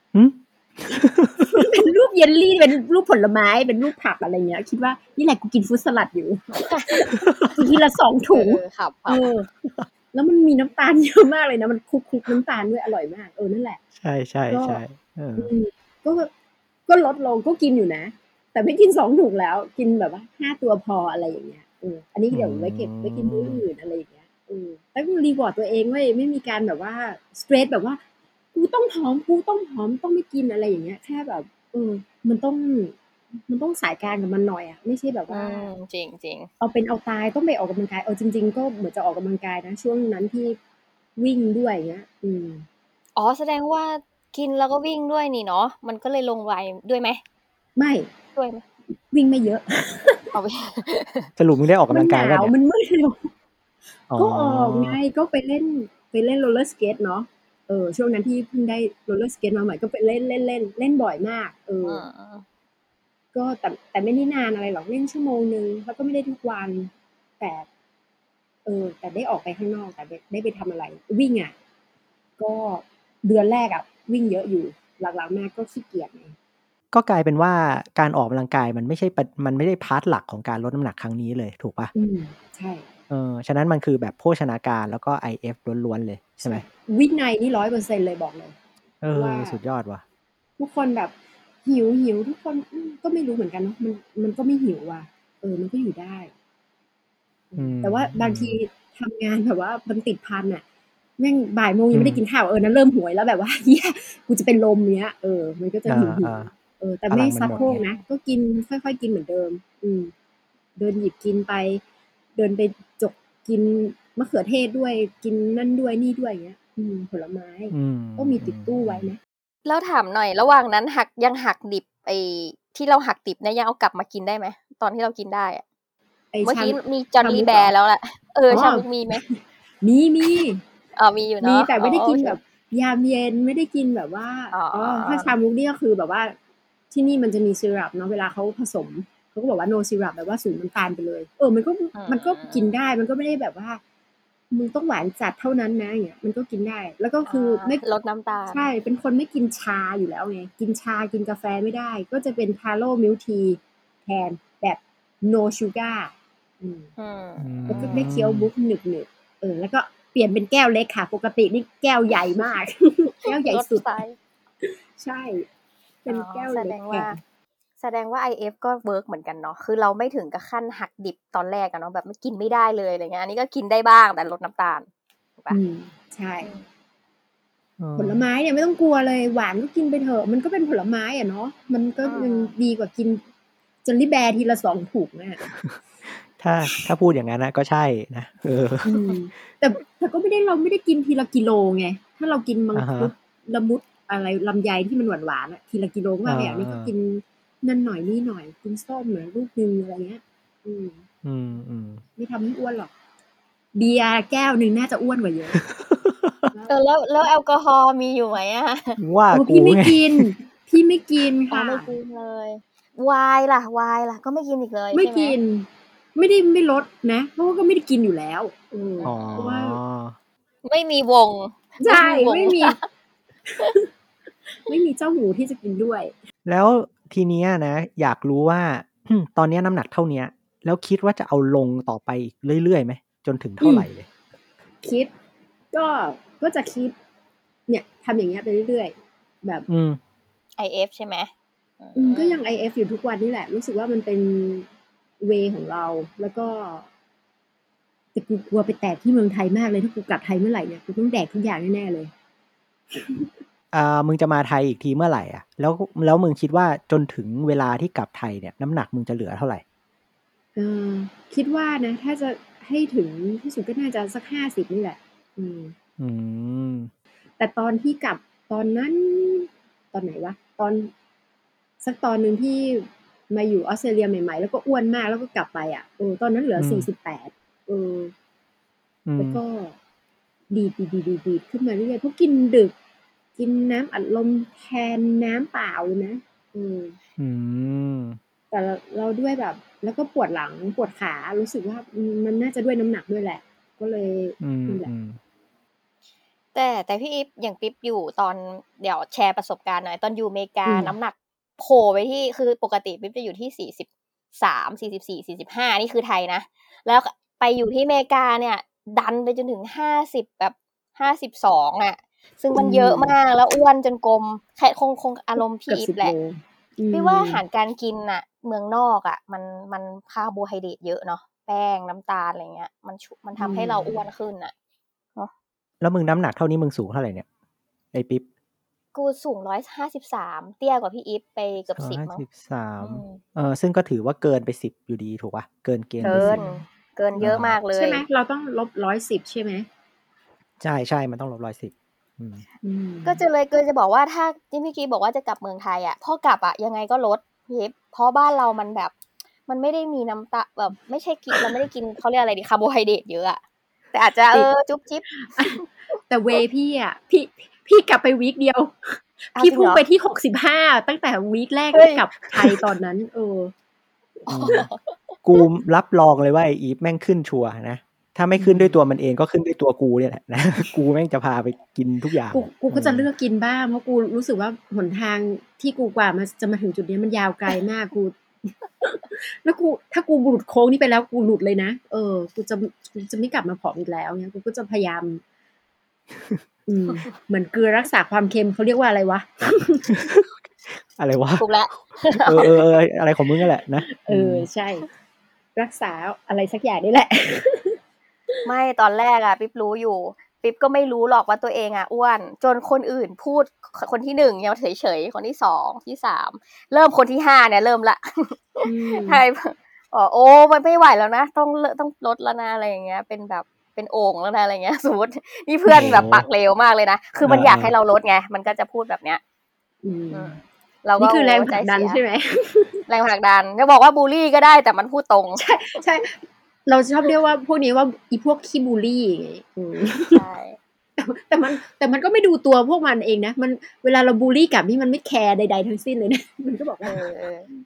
หึ เป็นรูปเยลลี่เป็นรูปผลไม้เป็นรูปผักอะไรเงี้ย คิดว่านี่แหละกูกินฟรุตสลัดอยู่กูกินละสองถุงเออครับคเอรับอแล้วมันมีน้ำตาลเยอะมากเลยนะมันคลุกคลุกน้ำตาลด้วยอร่อยมากเออนั่นแหละ ใช่ใช่ใช่เอออืมก็ก็ลดลงก็กินอยู่นะ แต่ไม่กินสองถุงแล้ว กินแบบว่าห้าตัวพออะไรอย่างเงี้ยเอออันนี้เดี๋ยวไว้เก็บไว้กินมื้ออื่นอะไรอย่างเงี้ยเออแล้วก็รีวอร์ดตัวเองเว้ยไม่มีการแบบว่าสเตรสแบบว่า กูต้องผอมกูต้องผอมต้องไม่กินอะไรอย่างเงี้ย แค่แบบเออ มันต้อง มันต้องสายกลารกับมันหน่อยอะไม่ใช่แบบอืว่ามจริงจริงเอาเป็นเอาตายต้องไปออกกำลังกายเออจริง ๆ ก็เหมือนจะออกกำลังกายนะช่วงนั้นที่วิ่งด้วยอย่างเงี้ย อืมอ๋อแสดงว่ากินแล้วก็วิ่งด้วยนี่เนาะมันก็เลยลงไวด้วยไหมไม่ด้วยไหมวิ่งไม่เยอะเอาไปสรุปมึงได้ออกกำมัลังกายหกันนาวเนี่ยมันมืดเร็วอ๋อก็ออกไงก็ไปเล่นไปเล่นโรลเลอร์สเกตเนาะ เออช่วงนั้นที่เพิ่งได้โรลเลอร์สเกตมาใหม่ก็ไปเล่นเล่นเล่นเล่นบ่อยมาก เอออือมก็แต่แต่ไม่ได้นานอะไรหรอกเล่นชั่วโมงนึงแล้วก็ไม่ได้ทุกวัน แต่เออ แต่ได้ออกไปข้างนอกแต่ได้ได้ไปทำอะไร วิ่งอะก็เดือนแรกอะวิ่งเยอะอยู่ หลังๆมาก็ขี้เกียจไงก็กลายเป็นว่าการออกกำลังกายมันไม่ใช่ปะมันไม่ได้พาร์ทหลักของการลดน้ำหนักครั้งนี้เลยถูกปะอืมใช่ เออฉะนั้นมันคือแบบโภชนาการแล้วก็ IF ล้วนๆเลยใช่ไหมวินัยนี่ร้อยเปอร์เซ็นเลยบอกเลยเออว่าสุดยอดว่ะ ทุกคนแบบหิวหิวทุกคนอืมก็ไม่รู้เหมือนกันเนาะมันมันก็ไม่หิวว่ะ เออมันก็อยู่ได้อืมแต่ว่าบางทีทำงานแบบว่ามันติดพันอะแม่งบ่ายโมงยังไม่ได้กินข้าวเออนั้นเริ่มหวยแล้วแบบว่าเฮียกูจะเป็นลมเนี้ยเออมันก็จะหิวหิวอ่าเออแต่ไม่พลังมันซัดหมดโคกไงนะก็กินค่อยๆกินเหมือนเดิม อืม เดินหยิบกินไป เดินไปจกกินมะเขือเทศด้วยกินนั่นด้วยนี่ด้วยอย่างเงี้ย อืมผลไม้อืมก็มีติดตู้ไว้นะแล้วถามหน่อยระหว่างนั้นหักยังหักดิบไอ้ที่เราหักดิบเนี่ยยังเอากลับมากินได้ไหมตอนที่เรากินได้อะไอ้เมื่อชากี้มมีจอห์นชามุนี่กแบเหรอร์แล้วแหละเอออ๋อชามุกมีไหมมีมีอ๋อมีอยู่เนาะมีแต่ไม่ได้กินอ๋อโอเคแบบยามเย็นไม่ได้กินแบบว่าอ๋ออ๋อ๋อถ้าชามุกนี่ก็คือแบบว่า ที่นี่มันจะมีซีรัปเนาะเวลาเขาผสม เขาก็บอกว่าโนซีรัปแบบว่าสูงน้ำตาลไปเลย เออมันก็มันก็กินได้มันก็ไม่ได้แบบว่ามึงต้องหวานจัดเท่านั้นนะอย่างเงี้ยมันก็กินได้ แล้วก็คือไม่ลดน้ำตาลใช่เป็นคนไม่กินชาอยู่แล้วไงกินชากินกาแฟไม่ได้ ก็จะเป็นทาโร่มิลทีแทนแบบ no sugar อืมอืมแล้วก็ได้เคี้ยวบุ๊กหนึบหนึบๆเออแล้วก็เปลี่ยนเป็นแก้วเล็กค่ะ ปกตินี่แก้วใหญ่มาก แก้วใหญ่สุดลไซส์ใช่ เป็นแก้วแสเล็ดกงแทว่าน แสดงว่า IF ก็เวิร์กเหมือนกันเนาะ คือเราไม่ถึงกับขั้นหักดิบตอนแรกอะเนาะ แบบไม่กินไม่ได้เลยอะไรเงี้ย อันนี้ก็กินได้บ้างแต่ลดน้ำตาลถูกปะอืมใช่อืมผลไม้เนี่ยไม่ต้องกลัวเลย หวานก็กินไปเถอะ มันก็เป็นผลไม้อะเนาะ มันก็ยังดีกว่ากินจอลลี่แบร์ทีละสองถุงน่ะถ้าถ้าพูดอย่างนั้นนะก็ใช่นะเอออืมแต่แต่ก็ไม่ได้เราไม่ได้กินทีละกิโลไง ถ้าเรากินมังคุดอ่าฮะละมุดอะไรลำไยที่มันหวานหวานๆอะทีละกิโลก็ว่าไปอ่าอันนี้ก็กิน นั่นหน่อยนี่หน่อยกินส้มหน่อยลูกนึงอะไรเงี้ย อืม อืมอืมไม่ทำให้อ้วนหรอก เบียร์แก้วหนึ่งน่าจะอ้วนกว่าเยอะเออแล้วแล้วแอลกอฮอล์มีอยู่ไหมอะว่าโอ้กูพี่ไม่ไงกิน พี่ไม่กินอ๋อค่ะไม่กินเลยวายล่ะวายล่ะ ก็ไม่กินอีกเลยไม่ใช่หกิน ไม่ได้ไม่ลดนะเพราะว่าก็ไม่ได้กินอยู่แล้วเอออ๋อเพราะว่าไม่มีวงใช่วงไม่มี ไม่มีเจ้าหูที่จะกินด้วย แล้ว ทีเนี้ยนะ อยากรู้ว่าตอนเนี้ยน้ำหนักเท่าเนี้ยแล้วคิดว่าจะเอาลงต่อไปอีกเรื่อยๆไหมจนถึงเท่าไหร่เลย คิด ก็ก็จะคิด เนี่ยทำอย่างเงี้ยไปเรื่อยๆแบบ อืม IF ใช่ไหมอืมก็ยัง IF อยู่ทุกวันนี่แหละ รู้สึกว่ามันเป็นเวของเรา แล้วก็แต่กูกลัวไปแตกที่เมืองไทยมากเลยถ้ากูกลับไทยเมื่อไหร่เนี่ยกูต้องแดกทุกอย่างแน่ๆเลย อ่ามึงจะมาไทยอีกทีเมื่อไหร่อะแล้วแล้วมึงคิดว่าจนถึงเวลาที่กลับไทยเนี่ย น้ำหนักมึงจะเหลือเท่าไหร่เออคิดว่านะถ้าจะให้ถึงที่สุดก็น่าจะสักห้าสิบนี่แหละ อืม อืม แต่ตอนที่กลับตอนนั้น ตอนไหนวะตอน สักตอนหนึ่งที่มาอยู่ออสเตรเลียใหม่ ๆ แล้วก็อ้วนมากแล้วก็กลับไปอะเออตอนนั้นเหลือสี่สิบแปดเอออืมแล้วก็ดีดดีดดีดดีดดีดขึ้นมาเรื่อยๆเพราะกินดึก กินน้ำอัดลมแทนน้ำเปล่าเลยนะเอออืมแต่เราเราด้วยแบบ แล้วก็ปวดหลังปวดขารู้สึกว่ามันน่าจะด้วยน้ำหนักด้วยแหละ ก็เลยอืมนั่นแหละอืมแต่แต่พี่อีฟอย่างปิ๊บอยู่ตอนเดี๋ยวแชร์ประสบการณ์หน่อย ตอนอยู่อเมริกาอืมน้ำหนักโผล่ไปที่คือปกติปิ๊บจะอยู่ที่สี่สิบสามสี่สิบสี่สี่สิบห้านี่คือไทยนะ แล้วไปอยู่ที่อเมริกาเนี่ย ดันไปจนถึงห้าสิบแบบห้าสิบสองอะ ซึ่งมันเยอะมากแล้วอ้วนจนกลมแค่คงคงอารมณ์พี่เกือบอีสิฟบแหโลละอืมพี่ว่าอาหารการกินน่ะเมืองนอกอะมันมันคาร์โบไฮเดรตเยอะเนาะแป้งน้ำตาลอะไรเงี้ย มันชุมันทำให้เราอ้วนขึ้นอะแล้วมึงน้ำหนักเท่านี้มึงสูงเท่าไหร่เนี่ยไอปิ๊บกูสูงร้อยห้าสิบสามเตี้ยกว่าพี่อีฟไปเกือบสิบห้ามั้งสิบสามอืมเออซึ่งก็ถือว่าเกินไปสิบอยู่ดีถูกป่ะเกินเกณฑ์ไปเกิสินบเกินเยอะมากเลยใช่ไหมเราต้องลบร้อยสิบใช่ไหมใช่ใช่มันต้องลบร้อยสิบอืมอืม ก็จะเลยเกินจะบอกว่าถ้าที่พี่กี้บอกว่าจะกลับเมืองไทยอะพอกลับอะยังไงก็ลดพี่อีฟเพราะบ้านเรามันแบบ มันไม่ได้มีน้ำตาแบบ ไม่ใช่กินเราไม่ได้กินเขาเรียกอะไรดีคาร์โบไฮเดรตเยอะอะแต่อาจจะเออจุ๊บจิ๊บแต่เวพี่อะพี่พี่กลับไปวีคเดียวเอาพี่จริงพุ่งเหรอไปที่หกสิบห้าตั้งแต่วีคแรกเฮ้ยที่กลับไทยตอนนั้น เอออืมกูรับรองเลยว่าไออีฟแม่งขึ้นชัวร์นะ ถ้าไม่ขึ้นด้วยตัวมันเองก็ขึ้นด้วยตัวกูเนี่ยแหละนะกูแม่งจะพาไปกินทุกอย่างกูกูก็จะเลือกกินบ้างเพราะกูรู้สึกว่าหนทางที่กูกว่ามันจะมาถึงจุดนี้มันยาวไกลมากกูแล้วกูถ้ากูหลุดโค้งนี้ไปแล้วกูหลุดเลยนะเออ กูจะกูจะไม่กลับมาผอมอีกแล้วเนี่ยกูก็จะพยายามอืมเหมือนเกลือรักษาความเค็มเขาเรียกว่าอะไรวะอะไรวะถูกแล้วเออเออเอออะไรของมึงนั่นแหละนะเออใช่ รักษาอะไรสักอย่างนี่แหละ ไม่ตอนแรกอะปิ๊บรู้อยู่ ปิ๊บก็ไม่รู้หรอกว่าตัวเองอะอ้วน จนคนอื่นพูดคนที่หนึ่งยังเฉยๆคนที่สองที่สามเริ่มคนที่ห้าเนี่ยเริ่มละอืมใช่อ๋อโอ้มันไม่ไหวแล้วนะต้องเลิกต้องลดแล้วนะอะไรอย่างเงี้ย เป็นแบบเป็นโอ่งแล้วนะอะไรเงี้ยสมมตินี่เพื่อนแบบปากเลวมากเลยนะคือมันอยากให้เราลดไงมันก็จะพูดแบบเนี้ยอืมอืมเราก็นี่คือแรงโใจผลักดันเสียใช่ไหมแรงผลักดันจะบอกว่าบูลลี่ก็ได้แต่มันพูดตรง ใช่ใช่ เราชอบเรียกว่าพวกนี้ว่าอีพวกขี้บูลลี่ไงอืมใช่แต่แต่มันแต่มันก็ไม่ดูตัวพวกมันเองนะ มันเวลาเราบูลลี่กลับนี่มันไม่แคร์ใด ๆ ทั้งสิ้นเลยนะมันก็บอกเอว่าอเออ